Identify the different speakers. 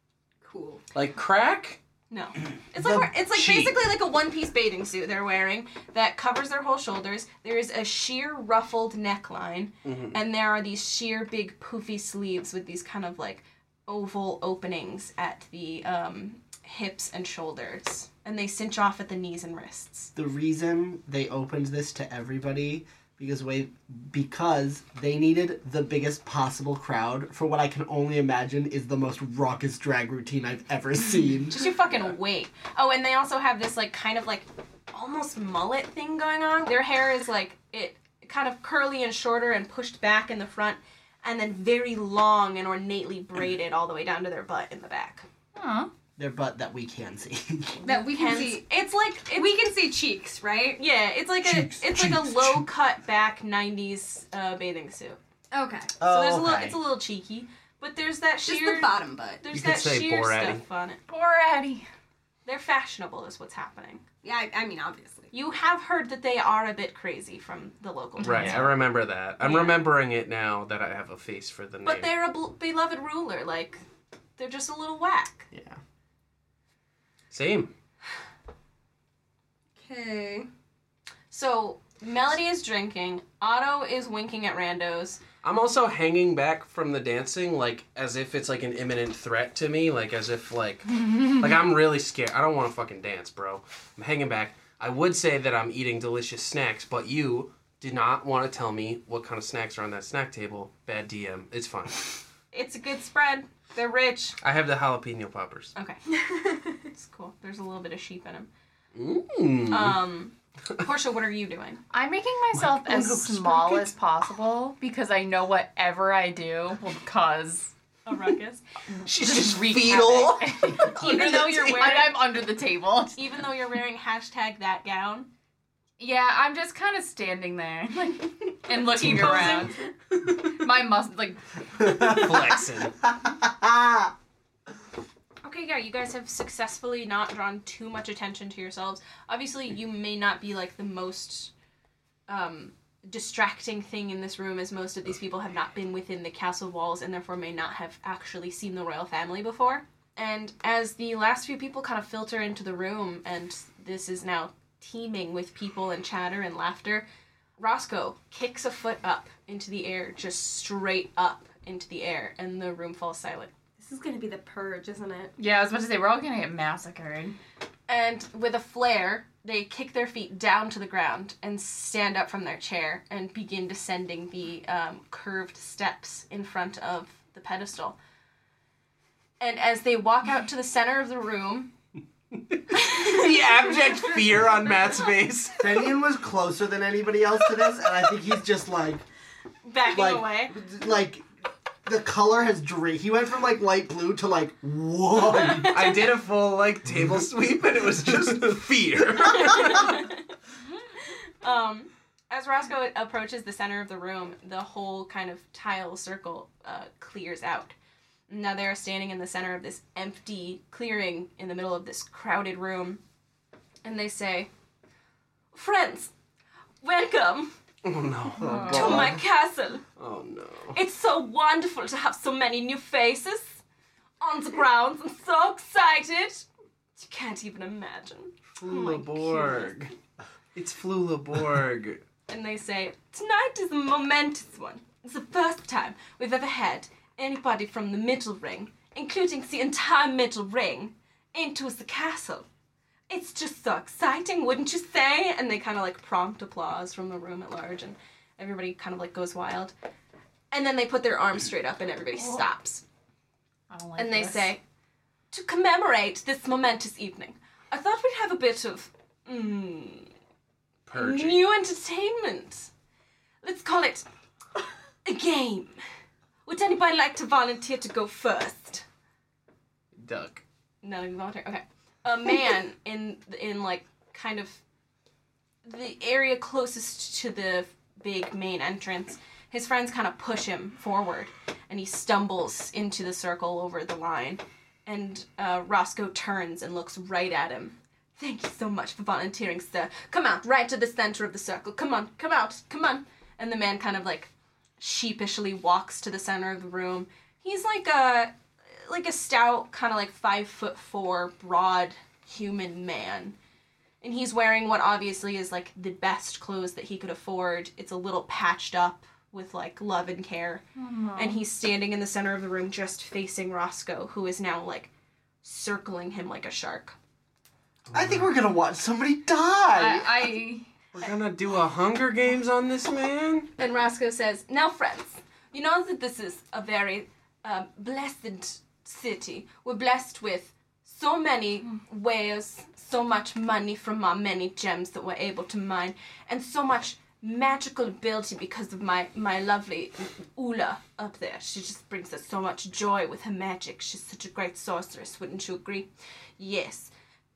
Speaker 1: Cool.
Speaker 2: Like crack?
Speaker 3: No. It's
Speaker 4: The
Speaker 3: like we're- it's like
Speaker 4: cheek.
Speaker 3: basically like a one-piece bathing suit they're wearing that covers their whole shoulders. There is a sheer ruffled neckline and there are these sheer big poofy sleeves with these kind of like oval openings at the um, hips and shoulders. And they cinch off at the knees and wrists.
Speaker 4: The reason they opened this to everybody because way because they needed the biggest possible crowd for what I can only imagine is the most raucous drag routine I've ever seen.
Speaker 3: Just you fucking wait. Oh, and they also have this like kind of like almost mullet thing going on. Their hair is like it kind of curly and shorter and pushed back in the front and then very long and ornately braided all the way down to their butt in the back.
Speaker 5: Aw.
Speaker 4: Their butt that we can see.
Speaker 1: That we can
Speaker 3: Hence,
Speaker 1: see.
Speaker 3: it's like it's,
Speaker 1: We can see cheeks, right?
Speaker 3: yeah, it's like
Speaker 4: Cheeks,
Speaker 3: a it's like a
Speaker 4: cheeks,
Speaker 3: low cut back 90s uh, bathing suit.
Speaker 1: Okay.
Speaker 3: So
Speaker 4: Oh,
Speaker 3: there's a little
Speaker 4: okay.
Speaker 3: it's a little cheeky, But there's that
Speaker 1: Just
Speaker 3: sheer
Speaker 1: the bottom butt.
Speaker 3: there's
Speaker 2: You could
Speaker 3: that
Speaker 2: say
Speaker 3: sheer
Speaker 2: Borat-y.
Speaker 3: stuff on it.
Speaker 5: Poor Eddie.
Speaker 3: They're fashionable is what's happening.
Speaker 1: Yeah, I, I mean, obviously.
Speaker 3: You have heard that they are a bit crazy from the local
Speaker 2: Right,
Speaker 3: townsfolk.
Speaker 2: I remember that. I'm
Speaker 3: Yeah.
Speaker 2: remembering it now that I have a face for the name.
Speaker 3: But they're a bl- beloved ruler. Like, they're just a little whack.
Speaker 4: Yeah.
Speaker 2: Same.
Speaker 1: Okay.
Speaker 3: So Melody is drinking. Otto is winking at randos.
Speaker 2: I'm also hanging back from the dancing, like as if it's like an imminent threat to me, like as if like like I'm really scared. I don't want to fucking dance, bro. I'm hanging back. I would say that I'm eating delicious snacks, but you did not want to tell me what kind of snacks are on that snack table. Bad DM. It's fine.
Speaker 3: It's a good spread. They're rich.
Speaker 2: I have the jalapeno poppers.
Speaker 3: Okay, it's cool. There's a little bit of sheep in them.
Speaker 2: Mm.
Speaker 3: Um, Portia, what are you doing?
Speaker 5: I'm making myself
Speaker 4: oh,
Speaker 5: as small as possible because I know whatever I do will cause a ruckus.
Speaker 4: She's
Speaker 5: Just
Speaker 4: just
Speaker 5: wreak
Speaker 4: fetal.
Speaker 3: Even though you're
Speaker 5: And
Speaker 3: wearing,
Speaker 5: I'm under the table.
Speaker 3: even though you're wearing hashtag that gown,
Speaker 5: Yeah, I'm just kind of standing there and looking around. My mus like
Speaker 2: Flexing.
Speaker 3: Okay, yeah, you guys have successfully not drawn too much attention to yourselves. Obviously, you may not be like the most um, distracting thing in this room, as most of these people have not been within the castle walls and therefore may not have actually seen the royal family before. And as the last few people kind of filter into the room, and this is now teeming with people and chatter and laughter, Roscoe kicks a foot up into the air, just straight up into the air, and the room falls silent.
Speaker 1: This is gonna be the purge, isn't it?
Speaker 5: yeah, I was about to say we're all gonna get massacred.
Speaker 3: and with a flare, they kick their feet down to the ground and stand up from their chair and begin descending the um, curved steps in front of the pedestal. And as they walk out to the center of the room,
Speaker 2: the abject fear on Matt's face.
Speaker 4: Fenian was closer than anybody else to this, and I think he's just like
Speaker 3: backing
Speaker 4: like
Speaker 3: away,
Speaker 4: like the color has dra He went from like light blue to like one.
Speaker 2: I did a full like table sweep and it was just fear.
Speaker 3: um, as Roscoe approaches the center of the room, the whole kind of tile circle uh, clears out. Now they are standing in the center of this empty clearing in the middle of this crowded room, and they say, Friends, welcome
Speaker 2: Oh no.
Speaker 4: Oh,
Speaker 3: to
Speaker 4: God.
Speaker 3: my castle.
Speaker 2: Oh no.
Speaker 3: It's so wonderful to have so many new faces on the grounds. I'm so excited. You can't even imagine.
Speaker 2: Flula Borg. It's Flula Borg.
Speaker 3: and they say, Tonight is a momentous one. It's the first time we've ever had anybody from the middle ring, including the entire middle ring, into the castle. It's just so exciting, wouldn't you say? And they kind of like prompt applause from the room at large, and everybody kind of like goes wild. And then they put their arms straight up, and everybody stops
Speaker 5: I don't like
Speaker 3: and they
Speaker 5: this.
Speaker 3: say, to commemorate this momentous evening, I thought we'd have a bit of mm,
Speaker 2: Purging.
Speaker 3: new entertainment. Let's call it a game. Would anybody like to volunteer to go first?
Speaker 2: Duck.
Speaker 3: Not even volunteer. Okay, a man in in like kind of the area closest to the big main entrance. His friends kind of push him forward, and he stumbles into the circle over the line. And uh, Roscoe turns and looks right at him. Thank you so much for volunteering, sir. Come out, right to the center of the circle. Come on, come out, come on. And the man kind of like sheepishly walks to the center of the room. He's like a like a stout, kind of like five foot four, broad human man and he's wearing what obviously is like the best clothes that he could afford. It's a little patched up with like love and care. And he's standing in the center of the room just facing Roscoe, who is now like circling him like a shark.
Speaker 4: I think we're gonna watch somebody die.
Speaker 5: I,
Speaker 2: We're gonna do a Hunger Games on this man?
Speaker 3: And Roscoe says, Now, friends, you know that this is a very uh, blessed city. We're blessed with so many wares, so much money from our many gems that we're able to mine, and so much magical ability because of my, my lovely Ula up there. She just brings us so much joy with her magic. She's such a great sorceress, wouldn't you agree? Yes.